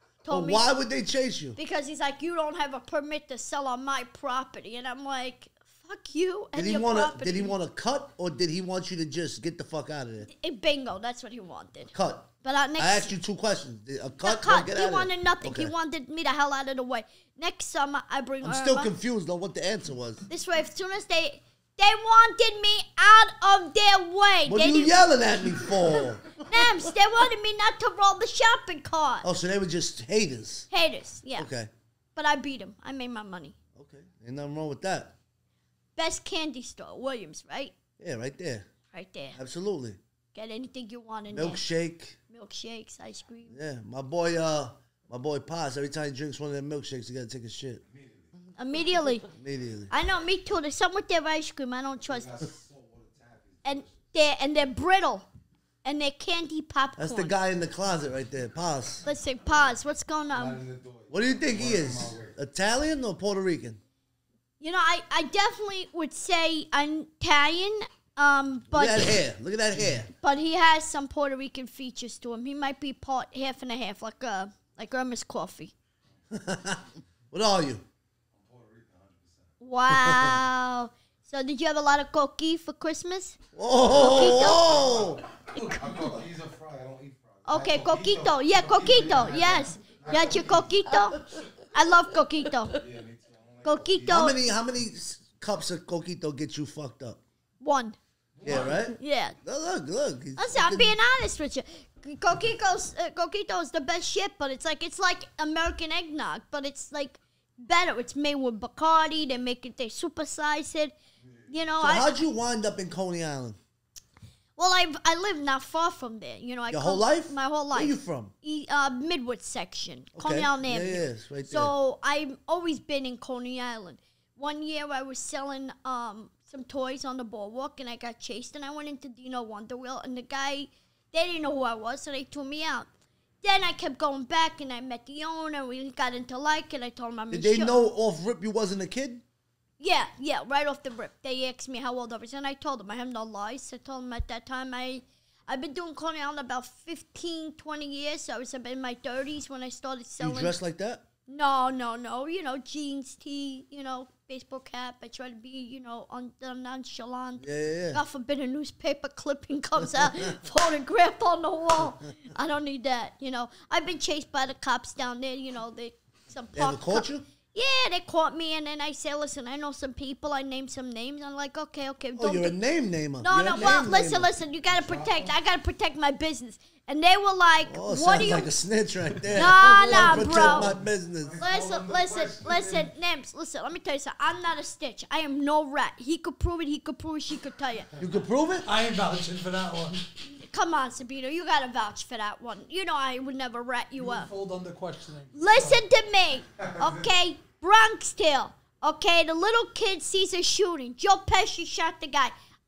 Told me why would they chase you? because he's like, you don't have a permit to sell on my property, and I'm like, fuck you and Did he want to? Did he want to cut, or did he want you to just get the fuck out of there? Eh, bingo, that's what he wanted. Cut. But uh, next I asked you two questions. A cut. or cut. get He wanted nothing. He wanted me the hell out of the way. Next summer, I bring I'm Irma. still confused on what the answer was. This way, as soon as they they wanted me out of their way. What they are you didn't- yelling at me for? Nems, they wanted me not to roll the shopping cart. oh, so they were just haters. Haters, yeah. Okay. But I beat them. I made my money. Okay, ain't nothing wrong with that. Best candy store, Williams, right? Yeah, right there. Right there. Absolutely. Get anything you want in there Milkshake. there. Milkshakes, ice cream. Yeah, my boy. Uh, my boy Paz. Every time he drinks one of them milkshakes, he gotta take a shit Immediately. immediately. I know, me too. There's some with their ice cream I don't trust. And they're and they're brittle. And they're candy popcorn. That's the guy in the closet right there. Paz. Let's say pause. What's going on? What do you think he is? Italian or Puerto Rican? You know, I, I definitely would say Italian, um, but Look at that hair. Look at that hair. but he has some Puerto Rican features to him. He might be part half and a half, like uh like Irma's coffee. What are you? Wow. so did you have a lot of coqui for Christmas? Oh, oh, He's a fry. I don't eat fries. Okay, coquito. Yeah, coquito. Yes. That's your coquito. I love coquito. How Coquito. many how many cups of coquito get you fucked up? One. Yeah, right. Yeah. Look, look, look. Listen, I'm being honest with you. Coquito's, uh, Coquito's the best shit, but it's like it's like American eggnog, but it's like better. It's made with Bacardi. They make it. They supersize it. You know, So I how'd you wind up in Coney Island? well, I I live not far from there. You know, I Your whole life? My whole life. Where you from? E, uh, Midwood section, Coney Island Yeah, Avenue. yeah, it's right so I've always been in Coney Island. One year I was selling um, some toys on the boardwalk and I got chased and I went into Deno Wonder Wheel and the guy, they didn't know who I was, so they threw me out. Then I kept going back and I met the owner. We got into like and I told him I'm Did they show- know off rip you wasn't a kid? Yeah, yeah, right off the rip. They asked me how old I was, and I told them I have no lies. I told them at that time I, I've been doing Coney Island about 15, 20 years. So I was in my 30s when I started selling. You dressed like that? no, no, no. You know, jeans, tee, you know, baseball cap. I try to be, you know, on the uh, nonchalant. Yeah, yeah, yeah. God forbid a newspaper clipping comes out, photograph on the wall. I don't need that. You know, I've been chased by the cops down there. You know, they some They caught co- you? yeah, they caught me, and then I say, "Listen, I know some people. I named some names." I'm like, "Okay, okay." Oh, you're a name namer. no, You're no. Well, listen, namer. listen. You gotta protect. I gotta protect my business. And they were like, Oh, "What sounds do you?" like a snitch right there. Nah, nah, bro. my business. Listen, listen, listen, Nems, listen, let me tell you something. I'm not a stitch. I am no rat. He could prove it, he could prove it, she could tell you. You could prove it? I ain't vouching for that one. Come on, Sabino, you gotta vouch for that one. You know I would never rat you up. Fold under questioning. Listen to me, okay? Bronx Tale, okay? The little kid sees a shooting. Joe Pesci shot the guy.